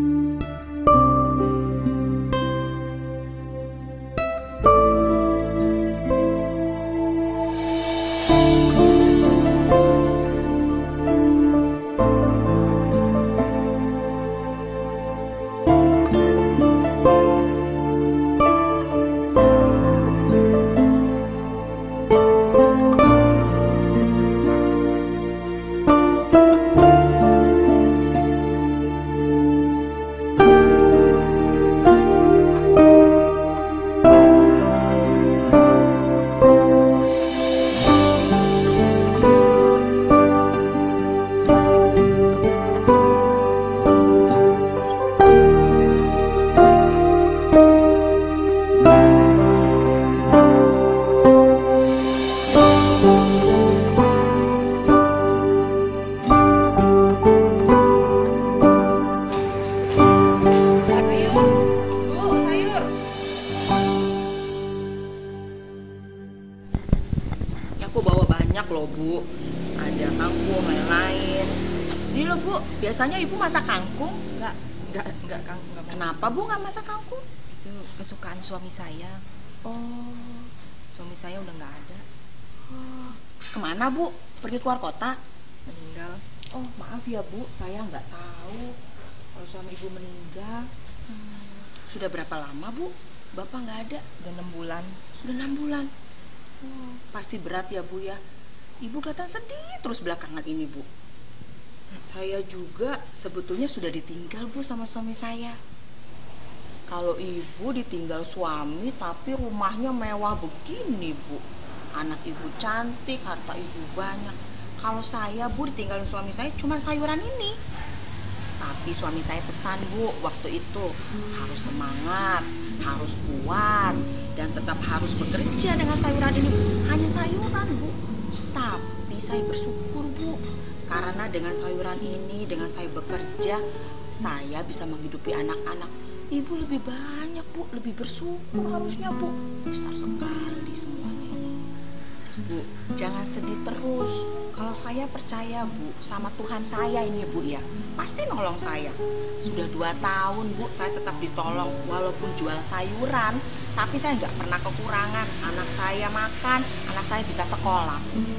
Bu. Ada kangkung, lain-lain. Ini loh, Bu. Biasanya Ibu masak kangkung. Enggak, enggak, enggak, Kang. Enggak mau. Kenapa, Bu, nggak masak kangkung? Itu kesukaan suami saya. Oh, Suami saya udah nggak ada. oh. Ke mana, Bu? Pergi keluar kota? Meninggal. Oh, maaf ya, Bu. Saya nggak tahu kalau suami Ibu meninggal. Hmm, Sudah berapa lama, Bu? Bapak nggak ada? Udah enam bulan. Sudah enam bulan. Oh, pasti berat ya, Bu, ya. Ibu kelihatan sedih terus belakangan ini, Bu. Saya juga sebetulnya sudah ditinggal, Bu, sama suami saya. Kalau ibu ditinggal suami tapi rumahnya mewah begini, Bu. Anak ibu cantik, harta ibu banyak. Kalau saya, Bu, ditinggalin suami saya cuma sayuran ini. Tapi suami saya pesan, Bu, waktu itu harus semangat, harus kuat, dan tetap harus bekerja dengan sayuran ini. Hanya. Tapi saya bersyukur, Bu. Karena dengan sayuran ini, dengan saya bekerja, saya bisa menghidupi anak-anak. Ibu lebih banyak, Bu. Lebih bersyukur harusnya, Bu. Besar sekali semuanya. Bu, jangan sedih terus. Kalau saya percaya, Bu, sama Tuhan saya ini, Bu, ya. Pasti nolong saya. Sudah dua tahun, Bu, saya tetap ditolong. Walaupun jual sayuran, tapi saya nggak pernah kekurangan. Anak saya makan, anak saya bisa sekolah.